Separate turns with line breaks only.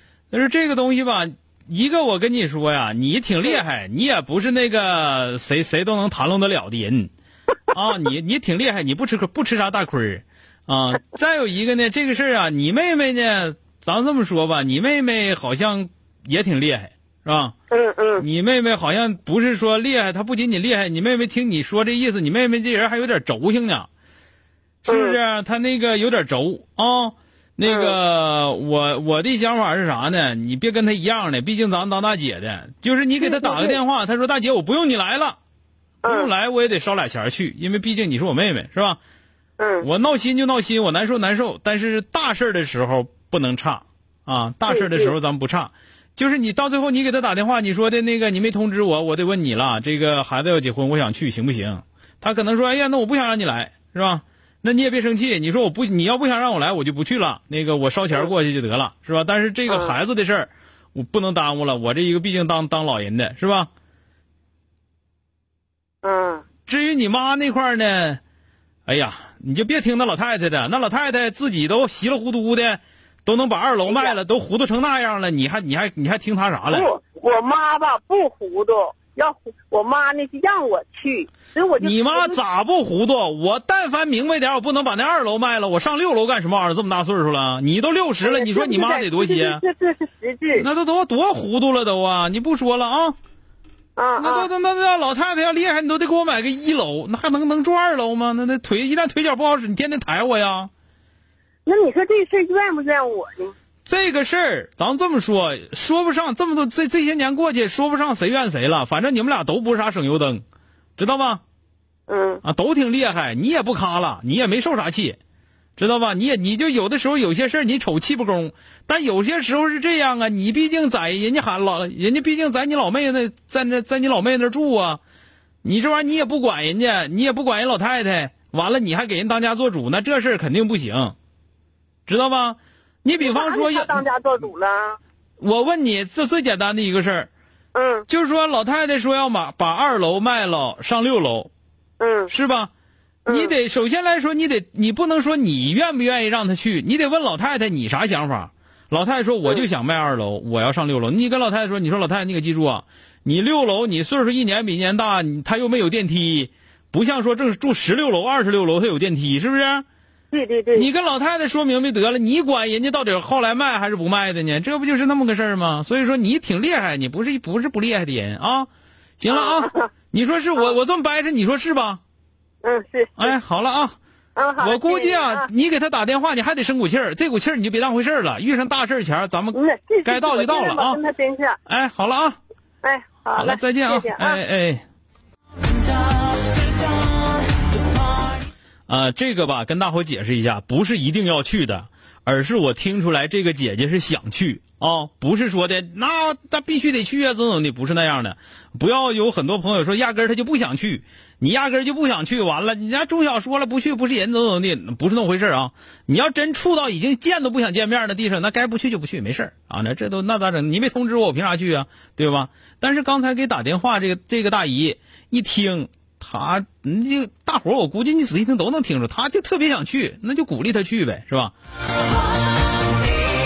但是这个东西吧，一个我跟你说呀，你挺厉害，你也不是那个谁谁都能谈论得了的人，啊，你 你挺厉害，你不吃亏不吃啥大亏儿，啊。再有一个呢，这个事儿啊，你妹妹呢，咱这么说吧，你妹妹好像也挺厉害，是吧？
嗯 嗯，
你妹妹好像不是说厉害，她不仅仅厉害，你妹妹听你说这意思，你妹妹这人还有点轴性呢，是不是？啊她那个有点轴啊、那个、我我的想法是啥呢？你别跟她一样的，毕竟咱当大姐的，就是你给她打个电话，她说大姐我不用你来了，不用来我也得烧俩钱儿去，因为毕竟你是我妹妹，是吧？
嗯，
我闹心就闹心，我难受难受，但是大事儿的时候不能差啊！大事儿的时
嗯
候咱们不差，就是你到最后你给他打电话，你说的那个你没通知我，我得问你了，这个孩子要结婚，我想去行不行？他可能说，哎呀，那我不想让你来，是吧？那你也别生气，你说我不，你要不想让我来，我就不去了，那个我烧钱过去就得了，是吧？但是这个
嗯
孩子的事儿，我不能耽误了，我这一个毕竟当当老人的是吧？
嗯
至于你妈那块儿呢，哎呀，你就别听那老太太的，那老太太自己都稀里糊涂的，都能把二楼卖了，都糊涂成那样了，你还你还你还听她啥了？
哎不，我妈吧不糊涂，要糊我妈呢就让我去，所以我就
你妈
我就
咋不糊涂？我但凡明白点儿，我不能把那二楼卖了，我上六楼干什么玩意儿？这么大岁数了，你都六
哎
十了，你说你妈得多些？
这这这是实质，
那都多多糊涂了都啊！你不说了啊？
啊
那
啊
都，那那那老太太要厉害，你都得给我买个一楼，那还能能住二楼吗？那那腿一旦腿脚不好使，你天天抬我呀？
那你说这事儿怨不怨我呢？
这个事儿，咱们这么说，说不上这么多这这些年过去，说不上谁怨谁了。反正你们俩都不是啥省油灯，知道吧？
嗯
啊，都挺厉害，你也不卡了，你也没受啥气，知道吧？你也你就有的时候有些事儿你瞅气不公，但有些时候是这样啊，你毕竟在人家喊老，人家毕竟在你老妹那，在那在你老妹那住啊，你这玩意儿你也不管人家，你也不管人老太太，完了你还给人当家做主，那这事儿肯定不行，知道吧？你比方说
哪里他
有，
当家做主了，
我问你，这最简单的一个事儿，
嗯
就是说老太太说要把把二楼卖了上六楼，
嗯
是吧？
嗯
你得首先来说，你得你不能说你愿不愿意让他去，你得问老太太你啥想法。老太太说我就想卖二楼，我要上六楼。你跟老太太说，你说老太太你可记住啊，你六楼你岁数一年比一年大，你他又没有电梯，不像说正住十六楼、二十六楼他有电梯，是不是？
对对对，
你跟老太太说明白得了，你管人家到底后来卖还是不卖的呢？这不就是那么个事儿吗？所以说你挺厉害，你不是不是不厉害的人 啊。行了啊，你说是我我这么掰扯，你说是吧？
嗯是，
哎，好了啊，
嗯好，
我估计
谢谢
啊，你给他打电话，你还得生股气儿，这股气儿你就别当回事儿了。遇上大事儿前儿，咱 们
嗯，是是
该到就到了啊
我今天晚上跟他真是，
哎，好了啊，
哎，好
好了，再见啊
谢谢，啊。
哎哎。啊，这个吧，跟大伙解释一下，不是一定要去的，而是我听出来这个姐姐是想去啊、不是说的那那必须得去啊，怎么怎么的，不是那样的。不要有很多朋友说压根儿他就不想去，你压根儿就不想去，完了人家中小说了不去不是人怎么怎么的，不是那么回事儿啊。你要真处到已经见都不想见面的地上，那该不去就不去，没事儿啊。那这都那咋整？你没通知我，我凭啥去啊？对吧？但是刚才给打电话这个这个大姨一听。他，你这个大伙儿，我估计你仔细听都能听出，他就特别想去，那就鼓励他去呗，是吧？